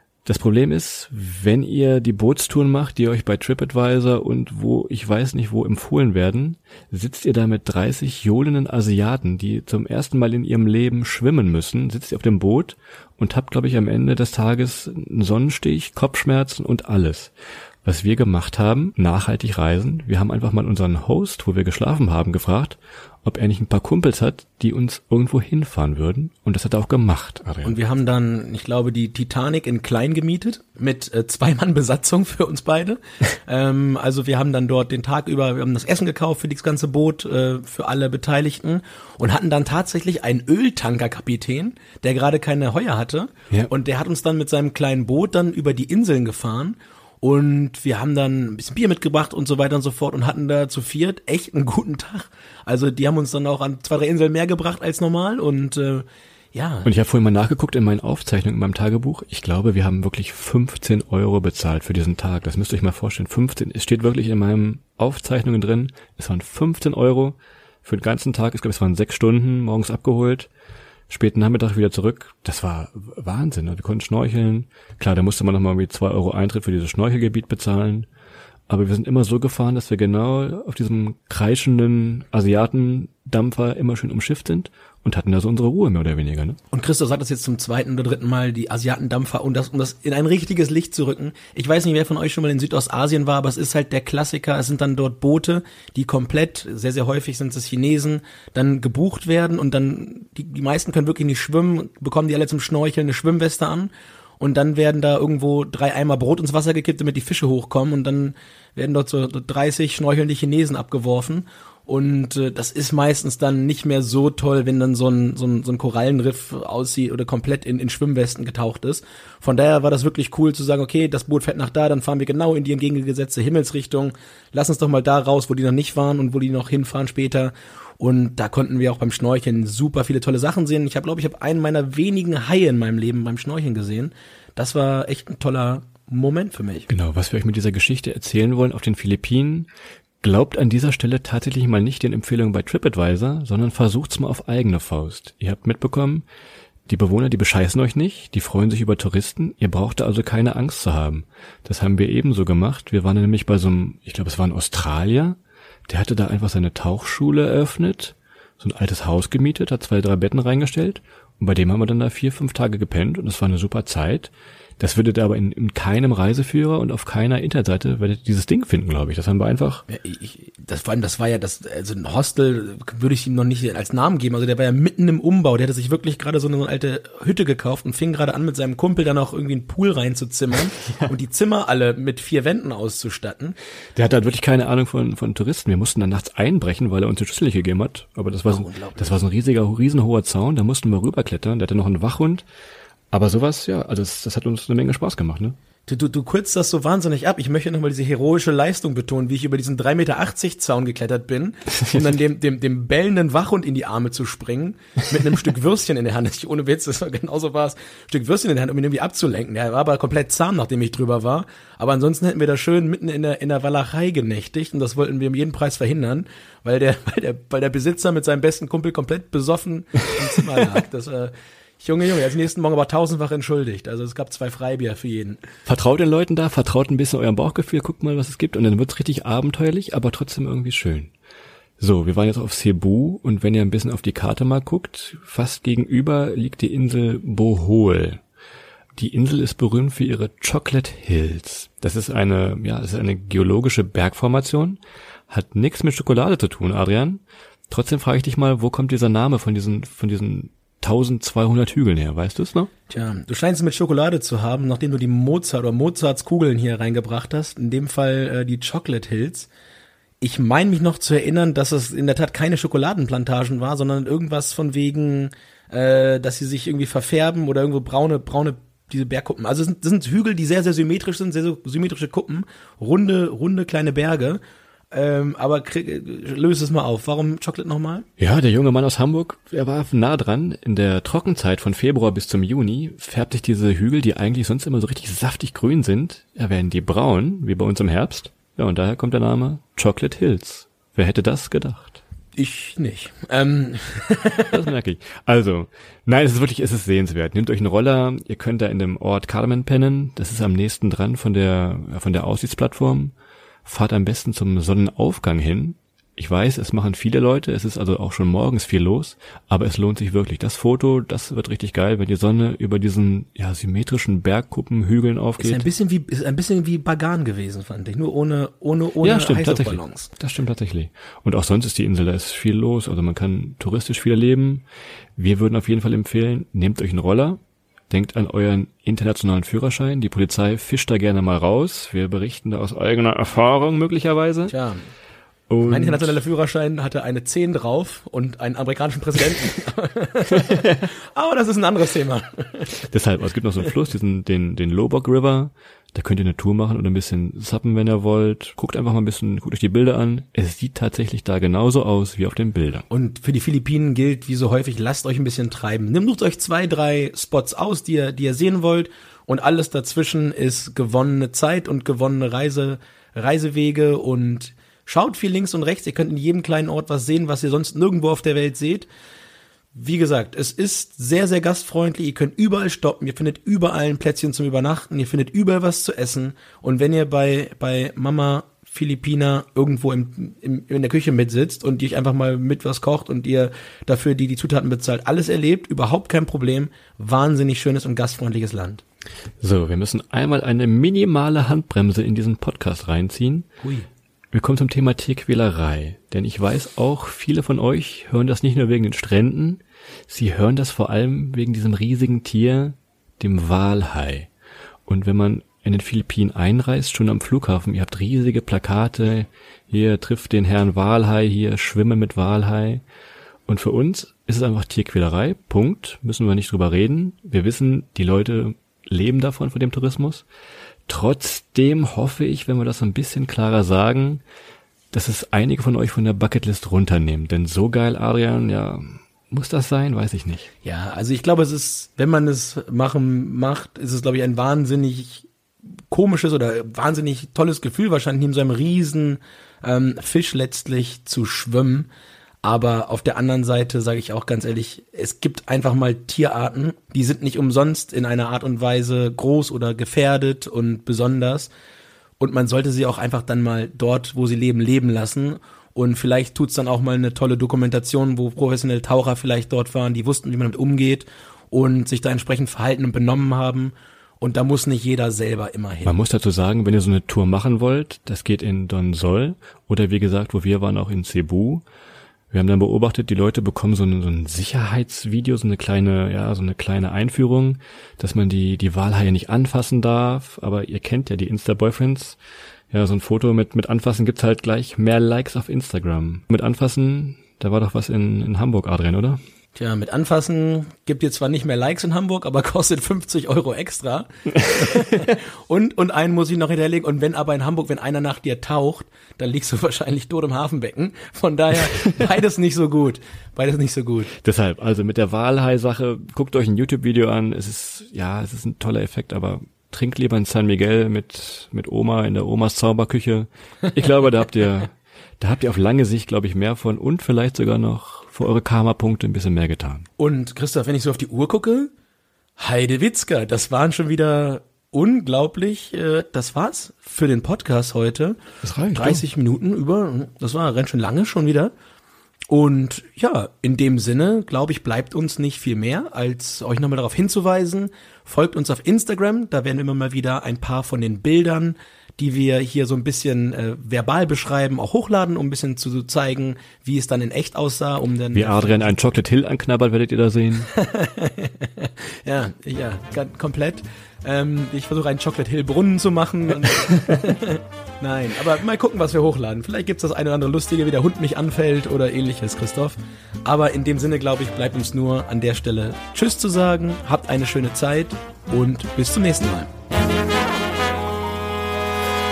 Das Problem ist, wenn ihr die Bootstouren macht, die euch bei TripAdvisor und wo ich weiß nicht wo empfohlen werden, sitzt ihr da mit 30 johlenden Asiaten, die zum ersten Mal in ihrem Leben schwimmen müssen, sitzt ihr auf dem Boot und habt, glaube ich, am Ende des Tages einen Sonnenstich, Kopfschmerzen und alles. Was wir gemacht haben, nachhaltig reisen, wir haben einfach mal unseren Host, wo wir geschlafen haben, gefragt, ob er nicht ein paar Kumpels hat, die uns irgendwo hinfahren würden. Und das hat er auch gemacht, Adrian. Und wir haben dann, ich glaube, die Titanic in klein gemietet mit äh, zwei Mann Besatzung für uns beide. ähm, also wir haben dann dort den Tag über, wir haben das Essen gekauft für das ganze Boot, äh, für alle Beteiligten und hatten dann tatsächlich einen Öltankerkapitän, der gerade keine Heuer hatte. Ja. Und der hat uns dann mit seinem kleinen Boot dann über die Inseln gefahren und wir haben dann ein bisschen Bier mitgebracht und so weiter und so fort und hatten da zu viert echt einen guten Tag. Also die haben uns dann auch an zwei, drei Inseln mehr gebracht als normal und äh, ja. Und ich habe vorhin mal nachgeguckt in meinen Aufzeichnungen in meinem Tagebuch. Ich glaube, wir haben wirklich 15 Euro bezahlt für diesen Tag. Das müsst ihr euch mal vorstellen. 15, es steht wirklich in meinen Aufzeichnungen drin. Es waren 15 Euro für den ganzen Tag. Ich glaube, es waren sechs Stunden morgens abgeholt späten Nachmittag wieder zurück. Das war Wahnsinn. Ne? Wir konnten schnorcheln. Klar, da musste man nochmal irgendwie zwei Euro Eintritt für dieses Schnorchelgebiet bezahlen. Aber wir sind immer so gefahren, dass wir genau auf diesem kreischenden Asiatendampfer immer schön umschifft sind und hatten da so unsere Ruhe mehr oder weniger. Ne? Und Christoph sagt das jetzt zum zweiten oder dritten Mal, die Asiatendampfer, und das, um das in ein richtiges Licht zu rücken. Ich weiß nicht, wer von euch schon mal in Südostasien war, aber es ist halt der Klassiker. Es sind dann dort Boote, die komplett, sehr, sehr häufig sind es Chinesen, dann gebucht werden und dann, die, die meisten können wirklich nicht schwimmen, bekommen die alle zum Schnorcheln eine Schwimmweste an und dann werden da irgendwo drei Eimer Brot ins Wasser gekippt, damit die Fische hochkommen und dann werden dort so 30 schnorchelnde Chinesen abgeworfen und äh, das ist meistens dann nicht mehr so toll, wenn dann so ein, so ein, so ein Korallenriff aussieht oder komplett in, in Schwimmwesten getaucht ist. Von daher war das wirklich cool zu sagen, okay, das Boot fährt nach da, dann fahren wir genau in die entgegengesetzte Himmelsrichtung. Lass uns doch mal da raus, wo die noch nicht waren und wo die noch hinfahren später. Und da konnten wir auch beim Schnorcheln super viele tolle Sachen sehen. Ich habe, glaube ich, habe einen meiner wenigen Haie in meinem Leben beim Schnorcheln gesehen. Das war echt ein toller Moment für mich. Genau, was wir euch mit dieser Geschichte erzählen wollen auf den Philippinen, Glaubt an dieser Stelle tatsächlich mal nicht den Empfehlungen bei TripAdvisor, sondern versucht's mal auf eigene Faust. Ihr habt mitbekommen, die Bewohner, die bescheißen euch nicht, die freuen sich über Touristen, ihr braucht da also keine Angst zu haben. Das haben wir ebenso gemacht. Wir waren nämlich bei so einem, ich glaube, es war ein Australier, der hatte da einfach seine Tauchschule eröffnet, so ein altes Haus gemietet, hat zwei, drei Betten reingestellt und bei dem haben wir dann da vier, fünf Tage gepennt und es war eine super Zeit. Das würdet ihr aber in, in keinem Reiseführer und auf keiner Internetseite werdet ihr dieses Ding finden, glaube ich. Das haben wir einfach. Ja, ich, das vor allem, das war ja das, also ein Hostel würde ich ihm noch nicht als Namen geben. Also der war ja mitten im Umbau. Der hatte sich wirklich gerade so eine, so eine alte Hütte gekauft und fing gerade an, mit seinem Kumpel dann auch irgendwie einen Pool reinzuzimmern und die Zimmer alle mit vier Wänden auszustatten. Der hatte halt wirklich keine Ahnung von, von Touristen. Wir mussten dann nachts einbrechen, weil er uns die Schlüssel nicht gegeben hat. Aber das war, so, das war so ein riesiger, riesenhoher Zaun. Da mussten wir rüberklettern. Der hatte noch einen Wachhund. Aber sowas, ja, also das, das hat uns eine Menge Spaß gemacht, ne? Du, du, du kürzt das so wahnsinnig ab. Ich möchte nochmal diese heroische Leistung betonen, wie ich über diesen 3,80 Meter Zaun geklettert bin, um dann dem, dem, dem bellenden Wachhund in die Arme zu springen, mit einem Stück Würstchen in der Hand. Ich, ohne Witz, das war genauso war es. Stück Würstchen in der Hand, um ihn irgendwie abzulenken. Der war aber komplett zahm, nachdem ich drüber war. Aber ansonsten hätten wir da schön mitten in der, in der Walachei genächtigt und das wollten wir um jeden Preis verhindern, weil der, weil der, weil der Besitzer mit seinem besten Kumpel komplett besoffen im Zimmer lag. Das war, Junge, Junge, jetzt nächsten Morgen aber tausendfach entschuldigt. Also es gab zwei Freibier für jeden. Vertraut den Leuten da, vertraut ein bisschen eurem Bauchgefühl, guckt mal, was es gibt und dann wird's richtig abenteuerlich, aber trotzdem irgendwie schön. So, wir waren jetzt auf Cebu und wenn ihr ein bisschen auf die Karte mal guckt, fast gegenüber liegt die Insel Bohol. Die Insel ist berühmt für ihre Chocolate Hills. Das ist eine, ja, das ist eine geologische Bergformation, hat nichts mit Schokolade zu tun, Adrian. Trotzdem frage ich dich mal, wo kommt dieser Name von diesen, von diesen 1200 Hügeln her, weißt du es noch? Tja, du scheinst es mit Schokolade zu haben, nachdem du die Mozart oder Mozarts Kugeln hier reingebracht hast. In dem Fall äh, die Chocolate Hills. Ich meine mich noch zu erinnern, dass es in der Tat keine Schokoladenplantagen war, sondern irgendwas von wegen, äh, dass sie sich irgendwie verfärben oder irgendwo braune, braune diese Bergkuppen. Also es sind, das sind Hügel, die sehr, sehr symmetrisch sind, sehr, sehr symmetrische Kuppen, runde, runde kleine Berge. Ähm, aber krieg, löse es mal auf. Warum Chocolate nochmal? Ja, der junge Mann aus Hamburg, er war nah dran. In der Trockenzeit von Februar bis zum Juni färbt sich diese Hügel, die eigentlich sonst immer so richtig saftig grün sind, ja, werden die braun, wie bei uns im Herbst. Ja, und daher kommt der Name Chocolate Hills. Wer hätte das gedacht? Ich nicht. Ähm. das merke ich. Also, nein, es ist wirklich, es ist sehenswert. Nehmt euch einen Roller, ihr könnt da in dem Ort Carmen pennen. Das ist am nächsten dran von der, von der Aussichtsplattform fahrt am besten zum Sonnenaufgang hin. Ich weiß, es machen viele Leute, es ist also auch schon morgens viel los, aber es lohnt sich wirklich. Das Foto, das wird richtig geil, wenn die Sonne über diesen ja, symmetrischen Bergkuppen, Hügeln aufgeht. Ist ein bisschen wie ist ein bisschen wie Bagan gewesen, fand ich, nur ohne ohne ohne ja, stimmt, tatsächlich. Das stimmt tatsächlich. Und auch sonst ist die Insel, da ist viel los, also man kann touristisch viel erleben. Wir würden auf jeden Fall empfehlen, nehmt euch einen Roller, Denkt an euren internationalen Führerschein. Die Polizei fischt da gerne mal raus. Wir berichten da aus eigener Erfahrung möglicherweise. Tja. Und mein internationaler Führerschein hatte eine 10 drauf und einen amerikanischen Präsidenten. Aber das ist ein anderes Thema. Deshalb, es gibt noch so einen Fluss, diesen, den, den Lobok River. Da könnt ihr eine Tour machen und ein bisschen zappen, wenn ihr wollt. Guckt einfach mal ein bisschen, guckt euch die Bilder an. Es sieht tatsächlich da genauso aus wie auf den Bildern. Und für die Philippinen gilt, wie so häufig, lasst euch ein bisschen treiben. Nimmt euch zwei, drei Spots aus, die ihr, die ihr sehen wollt. Und alles dazwischen ist gewonnene Zeit und gewonnene Reise, Reisewege und Schaut viel links und rechts. Ihr könnt in jedem kleinen Ort was sehen, was ihr sonst nirgendwo auf der Welt seht. Wie gesagt, es ist sehr, sehr gastfreundlich. Ihr könnt überall stoppen. Ihr findet überall ein Plätzchen zum Übernachten. Ihr findet überall was zu essen. Und wenn ihr bei, bei Mama Philippiner irgendwo im, im, in der Küche mitsitzt und die euch einfach mal mit was kocht und ihr dafür die, die Zutaten bezahlt, alles erlebt, überhaupt kein Problem. Wahnsinnig schönes und gastfreundliches Land. So, wir müssen einmal eine minimale Handbremse in diesen Podcast reinziehen. Hui. Wir kommen zum Thema Tierquälerei, denn ich weiß auch, viele von euch hören das nicht nur wegen den Stränden, sie hören das vor allem wegen diesem riesigen Tier, dem Walhai. Und wenn man in den Philippinen einreist, schon am Flughafen, ihr habt riesige Plakate, hier trifft den Herrn Walhai, hier schwimmen mit Walhai. Und für uns ist es einfach Tierquälerei, Punkt, müssen wir nicht drüber reden. Wir wissen, die Leute leben davon, von dem Tourismus. Trotzdem hoffe ich, wenn wir das ein bisschen klarer sagen, dass es einige von euch von der Bucketlist runternehmen. Denn so geil, Adrian, ja, muss das sein? Weiß ich nicht. Ja, also ich glaube, es ist, wenn man es machen macht, ist es, glaube ich, ein wahnsinnig komisches oder wahnsinnig tolles Gefühl, wahrscheinlich neben so einem riesen ähm, Fisch letztlich zu schwimmen. Aber auf der anderen Seite sage ich auch ganz ehrlich, es gibt einfach mal Tierarten, die sind nicht umsonst in einer Art und Weise groß oder gefährdet und besonders. Und man sollte sie auch einfach dann mal dort, wo sie leben, leben lassen. Und vielleicht tut's dann auch mal eine tolle Dokumentation, wo professionelle Taucher vielleicht dort waren, die wussten, wie man damit umgeht und sich da entsprechend verhalten und benommen haben. Und da muss nicht jeder selber immer hin. Man muss dazu sagen, wenn ihr so eine Tour machen wollt, das geht in Don Sol oder wie gesagt, wo wir waren, auch in Cebu. Wir haben dann beobachtet, die Leute bekommen so ein, so ein Sicherheitsvideo, so eine kleine, ja, so eine kleine Einführung, dass man die, die Walhaie nicht anfassen darf. Aber ihr kennt ja die Insta-Boyfriends. Ja, so ein Foto mit, mit Anfassen gibt's halt gleich mehr Likes auf Instagram. Mit Anfassen, da war doch was in, in Hamburg, Adrian, oder? Tja, mit Anfassen gibt ihr zwar nicht mehr Likes in Hamburg, aber kostet 50 Euro extra. und, und einen muss ich noch hinterlegen. Und wenn aber in Hamburg, wenn einer nach dir taucht, dann liegst du wahrscheinlich tot im Hafenbecken. Von daher beides nicht so gut. Beides nicht so gut. Deshalb, also mit der Walhai-Sache, guckt euch ein YouTube-Video an. Es ist, ja, es ist ein toller Effekt, aber trinkt lieber in San Miguel mit, mit Oma in der Omas Zauberküche. Ich glaube, da habt ihr, da habt ihr auf lange Sicht, glaube ich, mehr von und vielleicht sogar noch für eure Karma-Punkte ein bisschen mehr getan. Und Christoph, wenn ich so auf die Uhr gucke, Heidewitzka, das waren schon wieder unglaublich, äh, das war's für den Podcast heute. Das reicht, 30 Minuten über, das war ganz schön lange schon wieder. Und ja, in dem Sinne, glaube ich, bleibt uns nicht viel mehr, als euch nochmal darauf hinzuweisen. Folgt uns auf Instagram, da werden immer mal wieder ein paar von den Bildern, die wir hier so ein bisschen äh, verbal beschreiben, auch hochladen, um ein bisschen zu zeigen, wie es dann in echt aussah, um dann. Wie Adrian einen Chocolate Hill anknabbert, werdet ihr da sehen. ja, ja, komplett. Ähm, ich versuche einen Chocolate Hill Brunnen zu machen. Nein, aber mal gucken, was wir hochladen. Vielleicht gibt's das eine oder andere Lustige, wie der Hund mich anfällt oder ähnliches, Christoph. Aber in dem Sinne, glaube ich, bleibt uns nur an der Stelle Tschüss zu sagen. Habt eine schöne Zeit und bis zum nächsten Mal.